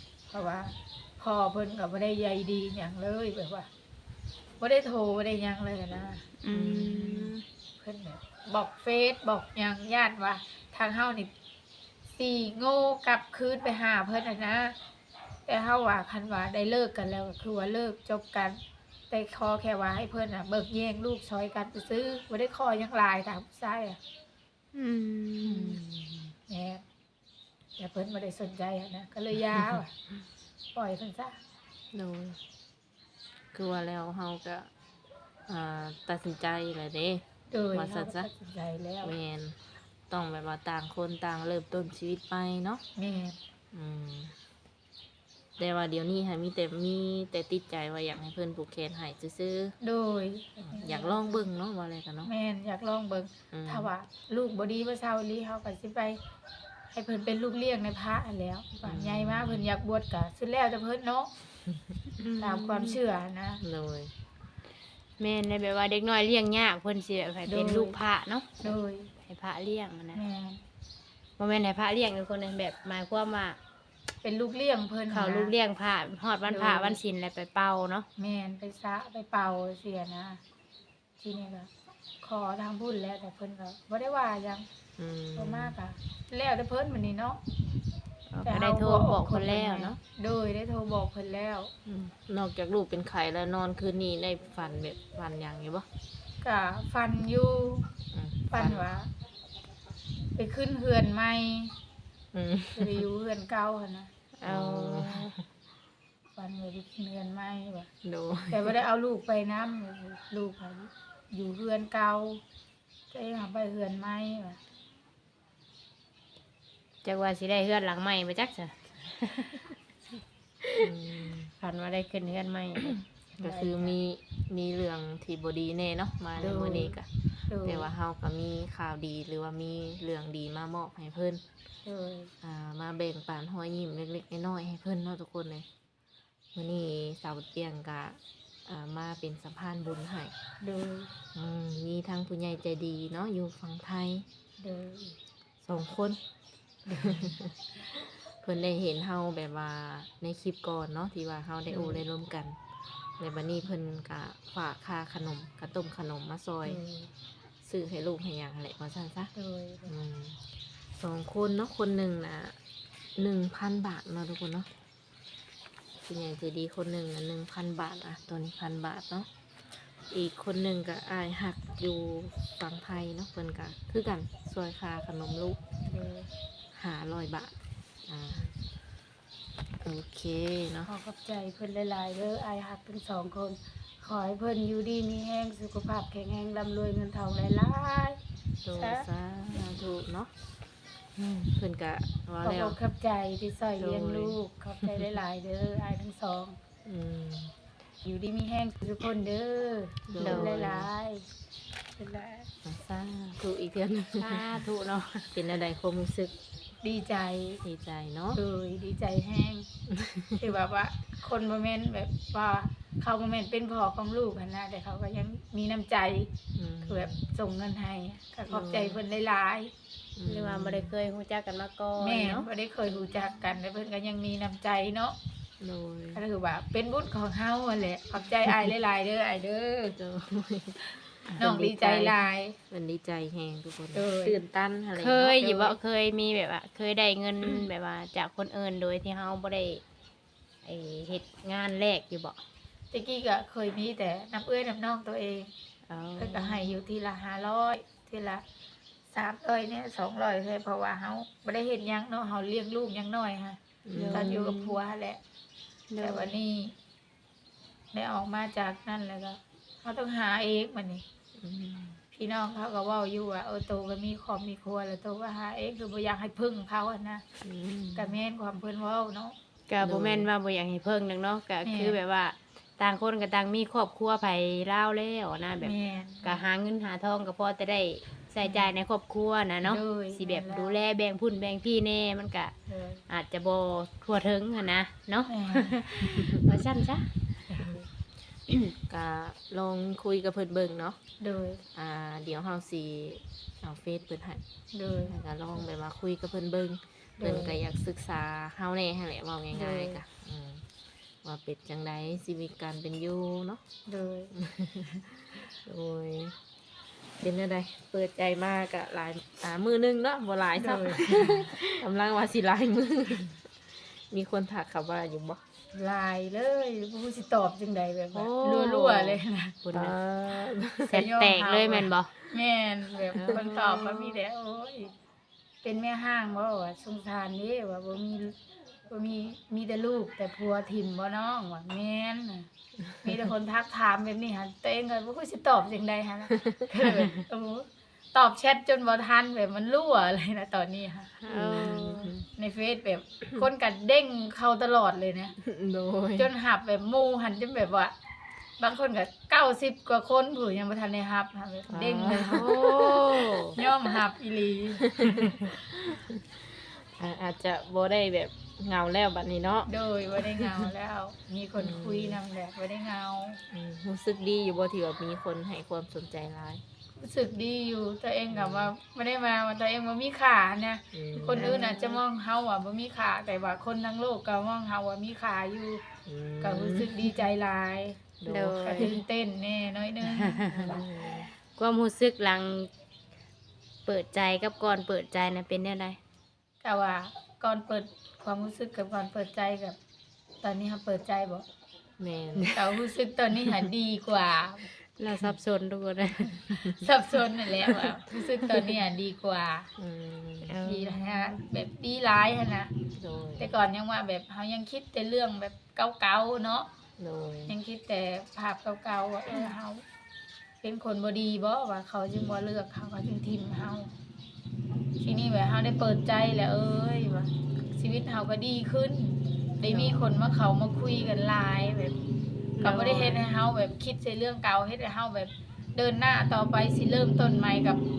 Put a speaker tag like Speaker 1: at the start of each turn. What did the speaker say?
Speaker 1: เพราะว่าพ่อเพิ่นก็บ่ได้ใยดีหยังเลยแบบว่าบ่ได้โทรบ่ได้หยังเลยนะ
Speaker 2: อืม
Speaker 1: เพิ่นแบบบอกเฟซบอกหยังญาติว่า ทางเฮานี่สิโง่กลับคืนไปหาเพิ่นน่ะนะแต่เฮาว่าคันว่าได้เลิกกันแล้วก็คือว่าเลิกจบกัน แต่ขอแค่ว่าให้เพิ่นน่ะเบิกแย่งลูกซอยกันไปซื้อบ่ได้ขอหยังหลายตามผู้ชายอะ
Speaker 2: อืม
Speaker 1: แหน่แต่เพิ่นบ่ได้สนใจอะนะก็เลยยาวอะปล่อยเพิ่นซะ
Speaker 3: โดยคือว่าแล้วเฮาก็อ่าตัดสินใจแหละเด้
Speaker 1: โดย
Speaker 3: ว่าซะ
Speaker 1: เฮาก็
Speaker 3: ซะ
Speaker 1: ตัดสินใจแล้ว
Speaker 3: แม่นต้องแบบว่าต่างคนต่างเริ่มต้นชีวิตไปเนาะ
Speaker 1: แม่
Speaker 3: อืม แต่ว่าเดี๋ยวนี้ค่ะมีแต่มีแต่ติดใจว่าอยากให้เพิ่นผูกแขนให้ซื่อ
Speaker 1: โดย
Speaker 3: ๆอยากลองเบิ่งเนาะว่าอะไรกันเนาะ
Speaker 1: แม่นอยากลองเบิ่ง
Speaker 3: อืม
Speaker 1: ถ้าว่าลูกบ่ดีบ่เซาอีหลีเฮาก็สิไป ให้เพิ่นเป็นลูกเลี้ยงในพระอันแล้วว่าใหญ่มาเพิ่นอยากบวชก็สุดแล้วแต่เพิ่นเนาะตามความเชื่อนะ
Speaker 3: เลย
Speaker 2: แม่นเลยแบบว่าเด็กน้อยเลี้ยงยากเพิ่นสิแบบให้เป็น
Speaker 1: โดย
Speaker 2: ลูกพระเนาะ
Speaker 1: โดย
Speaker 2: ให้พระเลี้ยงอะนะ
Speaker 1: แม่น
Speaker 2: บ่แม่นให้พระเลี้ยงคือคนนั้นแบบหมายความว่า
Speaker 1: เป็นลูกเลี้ยงเพิ่น
Speaker 2: เขา
Speaker 1: นะ
Speaker 2: ลูกเลี้ยงพระฮอดวันพระ
Speaker 1: โดย
Speaker 2: วันศีลอะไรไปเป่าเนาะ
Speaker 1: แม่นไปซะไปเป่าเสียนะ ทีนี้ก็ขอทางบุญแล้วแต่เพิ่นก็บ่ได้ว่าหยัง
Speaker 3: อืม
Speaker 1: บ่มากอะแล้วแต่เพิ่นมื้อนี้เนาะ
Speaker 2: ก็ได้โทรบอกคนแล้วเนาะ
Speaker 1: โดยได้โทรบอกเพิ่นแล้ว
Speaker 3: อืมนอกจากลูกเป็นไข้แล้วนอนคืนนี้ได้ฝันแบบฝันอย่างนี้บ่
Speaker 1: ก็ฟันอยู่
Speaker 3: อืม
Speaker 1: ฟันว่าไปขึ้นเฮือนใหม่
Speaker 3: อืม
Speaker 1: ไปอยู่เฮือนเก่าหั่นนะ
Speaker 2: เอา
Speaker 1: ฟันว่าไปขึ้นเฮือนใหม่ว่ะ
Speaker 3: โดย
Speaker 1: แต่บ่ได้เอาลูกไปนำลูกเขาอยู่เฮือนเก่าก็เองเอาไปเฮือนใหม่ว่ะ
Speaker 2: จักว่าสิได้เฮือนหลังใหม่ไปจักจ้ะ
Speaker 3: อืม
Speaker 2: ฝันว่าได้ขึ้นเฮือนใหม่
Speaker 3: ก็คือมีมีเรื่องที่บ่ดีแน่เนาะมาในมื้อนี้ก็
Speaker 1: โดย
Speaker 3: แต่ว่าเฮาก็มีข่าวดีหรือว่ามีเรื่องดีมามอบให้เพิ่น
Speaker 1: โดย
Speaker 3: อ่ามาแบ่งปันหอยยิ้มเล็กๆน้อยๆให้เพิ่นเนาะทุกคนเลยมื้อนี้สาวเตียงก็อ่ามาเป็นสะพานบุญให้
Speaker 1: โดย
Speaker 3: อืมมีทั้งผู้ใหญ่ใจดีเนาะอยู่ฝั่งไทย
Speaker 1: โดย
Speaker 3: สองคน เพิ่นได้เห็นเฮาแบบว่าในคลิปก่อนเนาะที่ว่าเฮาได้โอ้ได้ร่วมกันในบัดนี้เพิ่นก็ฝากค่าขนมกระต้มขนมมาซอย ซื้อให้ลูกให้หยังแหละว่าซั่นซะ
Speaker 1: โดย
Speaker 3: อืมสองคนเนาะคนหนึ่งนะหนึ่งพันบาทเนาะทุกคนเนาะคุณยายใจดีคนหนึ่งหนึ่งพันบาทอะตัวนี้พันบาทเนาะอีกคนหนึ่งก็อายหักอยู่ฝั่งไทยเนาะเพิ่นก็คือกันซอยคาขนมลูก
Speaker 1: โดย
Speaker 3: หาร้อยบาท อ่า โอเคเนาะ
Speaker 1: ขอขอบใจเพิ่นหลายๆเด้ออายหักทั้งสองคน ขอให้เพิ่นอยู่ดีมีแห้งสุขภาพแข็งแรงร่ำรวยเงินทองหลาย
Speaker 3: โดยสาธุเนาะอืมเพิ่นก็
Speaker 1: ๆ
Speaker 3: ว่า
Speaker 1: ขอบ
Speaker 3: แล้ว
Speaker 1: อกขอบใจที่ซอยเลี้ยง
Speaker 3: โดย
Speaker 1: ลูกขอบใจหลายๆเด้ออายทั้งสอง
Speaker 3: อืม
Speaker 1: อยู่ดีมีแห้งทุกคนเด้อ
Speaker 3: โดย
Speaker 1: เดินหลายๆเป็นไร
Speaker 3: มาซาถูกอีกเทื่อหนึง
Speaker 2: สาธุเนาะ
Speaker 3: เป็นอะไรความรู้สึก
Speaker 1: ดีใจ
Speaker 3: ดีใจเนาะ
Speaker 1: เอ้ยดีใจแห้งที่แบบว่า คนโมเมนต์แบบว่าเขาโมเมนต์เป็นพ่อของลูกหั้นนะแต่เขาก็ยังมีน้ำใจ
Speaker 3: ม
Speaker 1: คือแบบส่งเงินให้ก็ขอบใจเพิ่นหลาย
Speaker 2: หรือว่าบ่ได้เคยรู้จักกันมาก่อน
Speaker 1: ๆแม่
Speaker 2: เนาะ
Speaker 1: บ่ได้เคยรู้จักกันแต่เพิ่นก็ยังมีน้ำใจเนาะ
Speaker 3: โดย
Speaker 1: ก็คือว่าเป็นบุญของเฮาหั่นแหละขอบใจอ้ายหลายๆเด้ออ้ายเด้อ
Speaker 3: โดย
Speaker 1: น้องดีใจหลาย
Speaker 3: มันดีใจแฮงทุกคน
Speaker 1: โดย
Speaker 3: ตื่นตันอะไร
Speaker 2: เคยอยู่
Speaker 3: เนาะ
Speaker 2: บ่เคยมีแบบว่า เคยได้เงินแบบว่า จากคนอื่นโดยที่เฮาบ่ได้ไอ้เฮ็ดงานแรกอยู่บ่
Speaker 1: ตะกี้ก็เคยมีแต่น้ำเอื้อยน้ำน้องตัวเอง
Speaker 2: เอา
Speaker 1: เพิ่นก็ให้อยู่ทีละ500ทีละ300เนี่ย200เลยเพราะว่าเฮาบ่ได้เฮ็ดหยังเนาะเฮาเลี้ยงลูกยังน้อยฮะ
Speaker 3: อืม
Speaker 1: ตอนอยู่กับผัวแหละ
Speaker 2: โด
Speaker 1: แต่
Speaker 2: ย
Speaker 1: วันนี้ได้ออกมาจากนั่นแล้วก็เขาต้องหาเองมันนี่
Speaker 3: อืม
Speaker 1: พี่น้องเขาก็เว่าอยู่ว่าเออโตก็มีครอบมีครัวแล้วโตก็หาเองคือบ่อยากให้พึ่งเขาอะนะ
Speaker 3: อืม
Speaker 1: ก็แม่นความเพิ่นเว้าเนาะ
Speaker 2: ก็บ่แม่นว่าบ่อยากให้เพิ่งนักเนาะก็
Speaker 1: แม่
Speaker 2: คือแบบว่าต่างคนก็ต่างมีครอบครัวไผลาวแล้วนะแบบ
Speaker 1: แม่น
Speaker 2: ก็หาเงินหาทองก็พอจะได้ใส่จ่ายในครอบครัวนะเนาะ
Speaker 1: โดย
Speaker 2: สิแบบ
Speaker 1: นั่นแหละ
Speaker 2: ดูแลแบ่งพุ่นแบ่งพี่แน่มันก็
Speaker 1: เลย
Speaker 2: อาจจะบ่ทั่วถึงอะนะเนาะ
Speaker 1: แม่น
Speaker 2: ว่าซั่นซะ
Speaker 3: ก็ลองคุยกับเพิ่นเบิ่งเนาะ
Speaker 1: โดย
Speaker 3: อ่า เดี๋ยวเฮาสิเอาเฟซเพิ่นให้
Speaker 1: โดย
Speaker 3: แล้วก็ลองแบบว่าคุยกับเพิ่นเบิ่ง
Speaker 1: โดย
Speaker 3: เพิ่นก็อยากศึกษาเฮาแน่หั่นแหละเว้าง่าย
Speaker 1: โดย
Speaker 3: ๆก็อืมว่าเป็นจังไดชีวิตการเป็นอยู่เนาะ
Speaker 1: โดย
Speaker 3: โดยเป็นจังไดเปิดใจมากก็หลายอ่ามือหนึงเนาะบ่หลายซับ
Speaker 1: โดย
Speaker 3: กำลังว่าสิหลายมือมีคนทักเขาว่าอยู่บ่
Speaker 1: ลายเลยบ่รู้สิตอบจังใดแบบว่า
Speaker 3: โอ้
Speaker 1: รัวๆเลยนะ
Speaker 2: คุณ
Speaker 3: อ่า
Speaker 2: แสนแตกเลยแม่นบ่
Speaker 1: แม่นแบบคนตอบมามีแต่โอ้ยเป็นแม่ห้างบ่ว่าสงสารเด้ว่าบ่มีบ่มีมีแต่ลูกแต่ผัวถิ่มบ่น้องว่าแม่นน่ะมีแต่คนทักถามแบบนี้หั่นตัวเองก็บ่รู้สิตอบจังใดหั่นนะก็เลยแบบโอ้โห ตอบแชทจนบ่ทันแบบมันรั่วเลยนะตอนนี้ค่ะ
Speaker 2: เออ
Speaker 1: ในเฟซแบบคนกัเด้งเข้าตลอดเลยนะ
Speaker 3: โดย
Speaker 1: จนหับแบบหมู่หันจนแบบว่า บางคนก็90กว่าคนผู้ยังบ่ทันได้หับหับแบบเด้งเลย
Speaker 2: โอ้
Speaker 1: ย่อมหับอีหลี
Speaker 3: อ่าอาจจะบ่ได้แบบเหงาแล้วบัดนี้เนาะ
Speaker 1: โดยว่าได้เงาแล้ว มีคนคุยนำแหละว่าได้เงา
Speaker 3: อืมรู้สึกดีอยู่บ่ที่ว่ามีคนให้ความสนใจหลาย
Speaker 1: รู้สึกดีอยู่ตัวเองกับว่าไม่ได้มาว่าตัวเองว่ามีขานะ
Speaker 3: อืม
Speaker 1: คนอื่นอาจจะมองเฮาว่าบ่มีขาแต่ว่าคนทั้งโลกก็มองเฮาว่ามีขาอยู่
Speaker 3: อืม
Speaker 1: ก็รู้สึกดีใจหลาย
Speaker 3: โด
Speaker 2: โด
Speaker 3: ย
Speaker 1: ก็ตื่นเต้นแน่น้อยหนึง
Speaker 2: ความรู้สึกหลังเปิดใจกับก่อนเปิดใจนะเป็นแนวใด
Speaker 1: ก็ว่าก่อนเปิดความรู้สึกกับก่อนเปิดใจกับ ตอนนี้ค่ะเปิดใจบ่
Speaker 3: แม่น
Speaker 1: แต่รู้สึกตอนนี้หาดีกว่า
Speaker 2: เราสับสนทุกคนเลย
Speaker 1: สับสนนั่นแหละว่ารู้สึกตอนนี้หาดีกว่า
Speaker 3: อืม
Speaker 2: เออ
Speaker 1: ดีนะฮะแบบดีร้ายฮะนะ
Speaker 3: โดย
Speaker 1: แต่ก่อนยังว่าแบบเขายังคิดแต่เรื่องแบบเก่าๆเนาะ
Speaker 3: โดย
Speaker 1: ยังคิดแต่ภาพเก่าๆว่าเออเขาเป็นคนบดีบ่ว่าเขาจึงบ่เลือกเขาเขาจึงทิมเขาทีนี้แบบเขาได้เปิดใจแล้วเอ้ยว่าชีวิตเขาก็ดีขึ้น ได้มีคนมาเขามาคุยกันหลายแบบ เขาไม่ได้เฮ็ดให้เขาแบบคิดในเรื่องเก่าเฮ็ดให้เขาแบบเดินหน้าต่อไปสิเริ่มต้นใหม่กับ